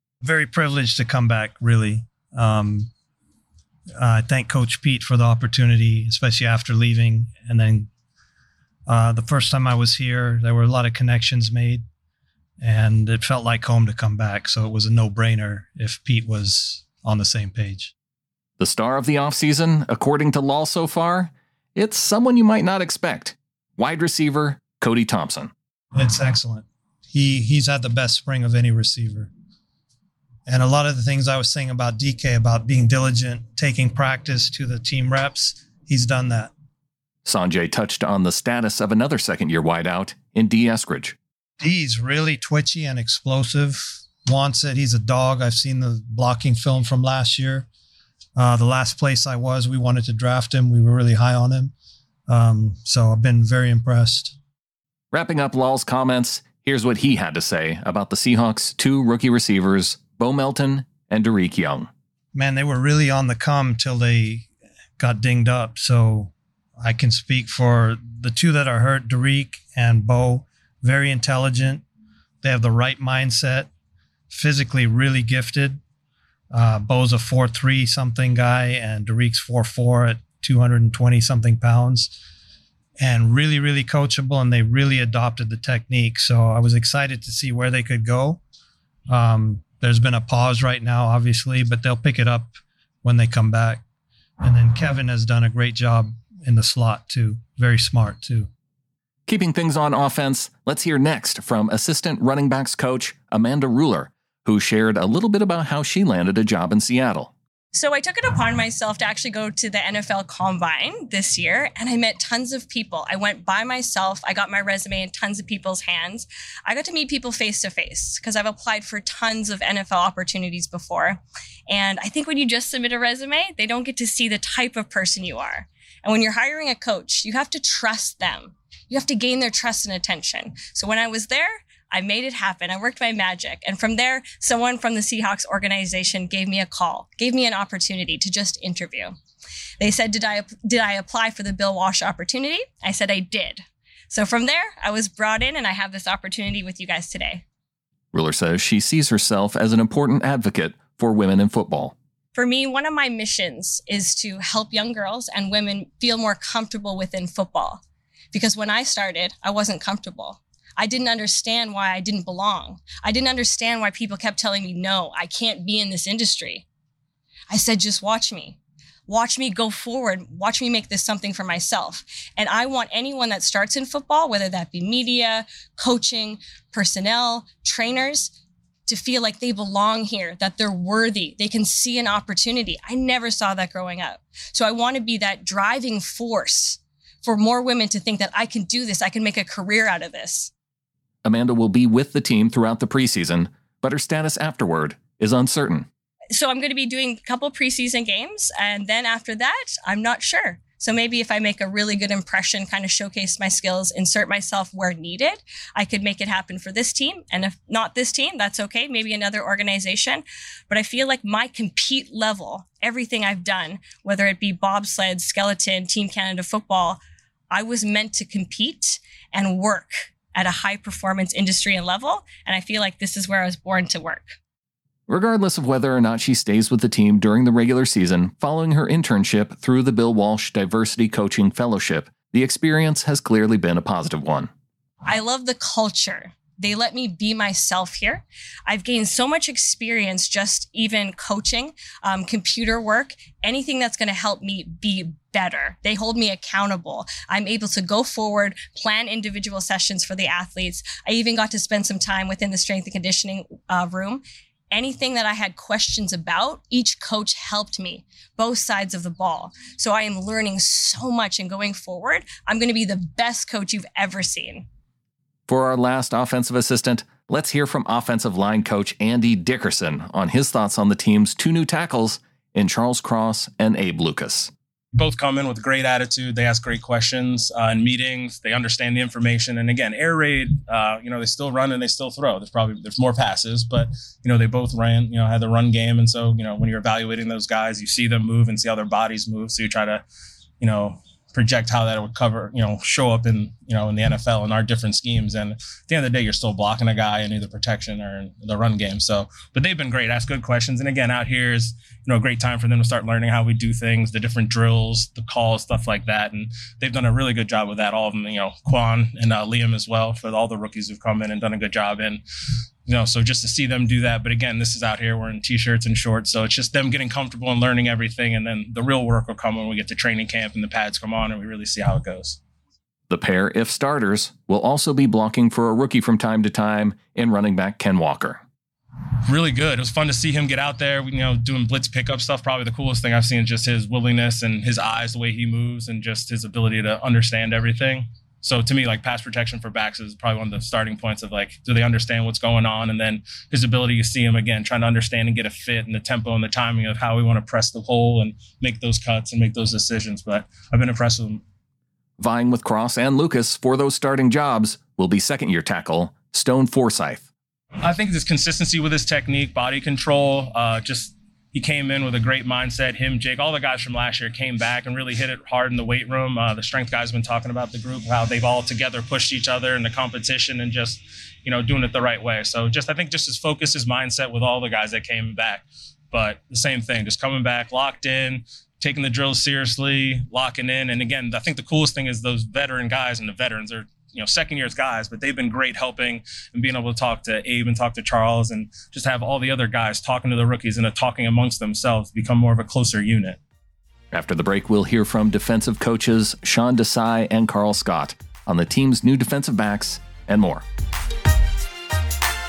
Very privileged to come back, really. Um, I thank Coach Pete for the opportunity, especially after leaving. And then uh, the first time I was here, there were a lot of connections made, and it felt like home to come back. So it was a no brainer if Pete was on the same page. The star of the offseason, according to Lal so far, it's someone you might not expect wide receiver Cody Thompson. It's excellent. He he's had the best spring of any receiver. And a lot of the things I was saying about DK about being diligent, taking practice to the team reps, he's done that. Sanjay touched on the status of another second year wideout in Dee Eskridge. Dee's really twitchy and explosive. Wants it. He's a dog. I've seen the blocking film from last year. Uh, the last place I was, we wanted to draft him. We were really high on him. Um, so I've been very impressed. Wrapping up Lal's comments, here's what he had to say about the Seahawks' two rookie receivers, Bo Melton and Dareke Young. Man, they were really on the come till they got dinged up. So I can speak for the two that are hurt, Dareke and Bo. Very intelligent. They have the right mindset. Physically, really gifted. Uh, Bo's a four three something guy, and Dareke's four four at 220 something pounds, and really, really coachable. And they really adopted the technique. So I was excited to see where they could go. Um, there's been a pause right now, obviously, but they'll pick it up when they come back. And then Kevin has done a great job in the slot too. Very smart too. Keeping things on offense, let's hear next from assistant running backs coach Amanda Ruller, who shared a little bit about how she landed a job in Seattle. So I took it upon myself to actually go to the NFL Combine this year, and I met tons of people. I went by myself. I got my resume in tons of people's hands. I got to meet people face to face because I've applied for tons of NFL opportunities before. And I think when you just submit a resume, they don't get to see the type of person you are. And when you're hiring a coach, you have to trust them. You have to gain their trust and attention. So when I was there, I made it happen. I worked my magic. And from there, someone from the Seahawks organization gave me a call, gave me an opportunity to just interview. They said, Did I, did I apply for the Bill Walsh opportunity? I said, I did. So from there, I was brought in and I have this opportunity with you guys today. Ruller says she sees herself as an important advocate for women in football. For me, one of my missions is to help young girls and women feel more comfortable within football. Because when I started, I wasn't comfortable. I didn't understand why I didn't belong. I didn't understand why people kept telling me, no, I can't be in this industry. I said, just watch me. Watch me go forward. Watch me make this something for myself. And I want anyone that starts in football, whether that be media, coaching, personnel, trainers, to feel like they belong here, that they're worthy, they can see an opportunity. I never saw that growing up. So I want to be that driving force for more women to think that I can do this, I can make a career out of this. Amanda will be with the team throughout the preseason, but her status afterward is uncertain. So I'm going to be doing a couple preseason games, and then after that, I'm not sure. So maybe if I make a really good impression, kind of showcase my skills, insert myself where needed, I could make it happen for this team. And if not this team, that's okay. Maybe another organization. But I feel like my compete level, everything I've done, whether it be bobsled, skeleton, Team Canada football, I was meant to compete and work at a high performance industry and level. And I feel like this is where I was born to work. Regardless of whether or not she stays with the team during the regular season, following her internship through the Bill Walsh Diversity Coaching Fellowship, the experience has clearly been a positive one. I love the culture. They let me be myself here. I've gained so much experience just even coaching, um, computer work, anything that's going to help me be better. They hold me accountable. I'm able to go forward, plan individual sessions for the athletes. I even got to spend some time within the strength and conditioning uh, room anything that I had questions about, each coach helped me, both sides of the ball. So I am learning so much and going forward, I'm going to be the best coach you've ever seen. For our last offensive assistant, let's hear from offensive line coach Andy Dickerson on his thoughts on the team's two new tackles in Charles Cross and Abe Lucas. both come in with great attitude. They ask great questions uh, in meetings. They understand the information. And again, air raid, uh, you know, they still run and they still throw. There's probably there's more passes, but you know they both ran, you know, had the run game. And so you know when you're evaluating those guys, you see them move and see how their bodies move. So you try to, you know, project how that would cover, you know, show up in, you know, in the NFL and our different schemes. And at the end of the day, you're still blocking a guy in either protection or the run game. So, but they've been great, ask good questions. And again, out here is, you know, a great time for them to start learning how we do things, the different drills, the calls, stuff like that. And they've done a really good job with that. All of them, you know, Quan and uh, Liam as well, for all the rookies who've come in and done a good job. And you know, so just to see them do that. But again, this is out here. We're in t-shirts and shorts, so it's just them getting comfortable and learning everything, and then the real work will come when we get to training camp and the pads come on, and we really see how it goes. The pair, if starters, will also be blocking for a rookie from time to time in running back Ken Walker. Really good. It was fun to see him get out there, you know, doing blitz pickup stuff. Probably the coolest thing I've seen is just his willingness and his eyes, the way he moves, and just his ability to understand everything so to me, like pass protection for backs is probably one of the starting points of like, do they understand what's going on? And then his ability to see him again, trying to understand and get a fit and the tempo and the timing of how we want to press the hole and make those cuts and make those decisions. But I've been impressed with him. Vying with Cross and Lucas for those starting jobs will be second year tackle Stone Forsythe. I think this consistency with his technique, body control, uh, just he came in with a great mindset. Him, Jake, all the guys from last year came back and really hit it hard in the weight room. Uh, the strength guys have been talking about the group, how they've all together pushed each other in the competition and just, you know, doing it the right way. So just, I think just his focus, his mindset with all the guys that came back. But the same thing, just coming back, locked in, taking the drills seriously, locking in. And again, I think the coolest thing is those veteran guys and the veterans are you know second years guys, but they've been great helping and being able to talk to Abe and talk to Charles and just have all the other guys talking to the rookies and talking amongst themselves, become more of a closer unit. After the break, we'll hear from defensive coaches Sean Desai and Karl Scott on the team's new defensive backs and more.